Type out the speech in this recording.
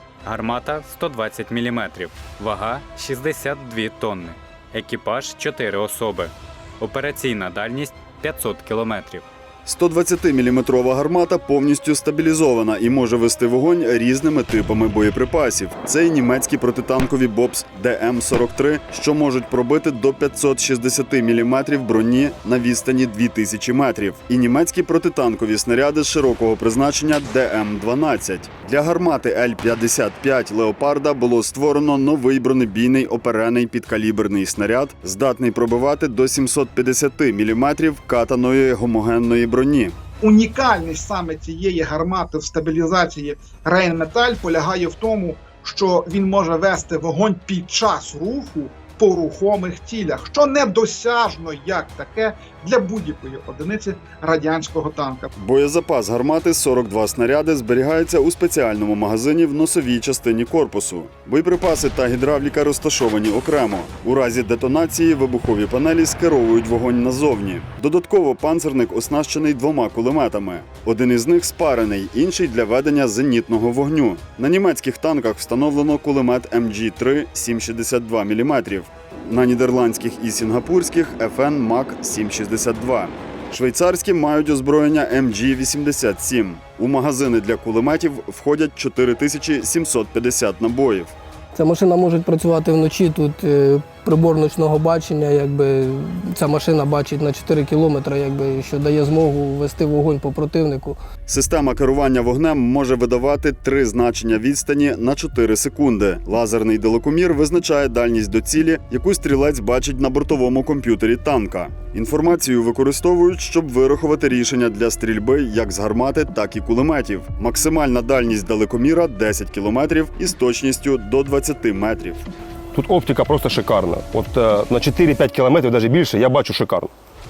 Гармата 120 мм, вага 62 тонни, екіпаж 4 особи, операційна дальність 500 км. 120-мм гармата повністю стабілізована і може вести вогонь різними типами боєприпасів. Це й німецькі протитанкові бобс ДМ-43, що можуть пробити до 560 мм броні на відстані 2000 метрів, і німецькі протитанкові снаряди широкого призначення ДМ-12. Для гармати Л-55 Леопарда було створено новий бронебійний оперений підкаліберний снаряд, здатний пробивати до 750 мм катаної гомогенної броні. Унікальність саме цієї гармати в стабілізації Рейнметаль полягає в тому, що він може вести вогонь під час руху по рухомих цілях, що недосяжно як таке для будь-якої одиниці радянського танка. Боєзапас гармати 42 снаряди зберігається у спеціальному магазині в носовій частині корпусу. Боєприпаси та гідравліка розташовані окремо. У разі детонації вибухові панелі скеровують вогонь назовні. Додатково панцерник оснащений двома кулеметами. Один із них спарений, інший для ведення зенітного вогню. На німецьких танках встановлено кулемет MG3 762 мм. На нідерландських і сінгапурських FN MAC 762. Швейцарські мають озброєння MG-87. У магазини для кулеметів входять 4750 набоїв. Ця машина може працювати вночі. Тут е, прибор ночного бачення, якби ця машина бачить на 4 кілометри, якби що дає змогу вести вогонь по противнику. Система керування вогнем може видавати три значення відстані на 4 секунди. Лазерний далекомір визначає дальність до цілі, яку стрілець бачить на бортовому комп'ютері танка. Інформацію використовують, щоб вирахувати рішення для стрільби як з гармати, так і кулеметів. Максимальна дальність далекоміра 10 км із точністю до 20 метрів. Тут оптика просто шикарна. От е, на 4-5 кілометрів, навіть більше, я бачу шикарно.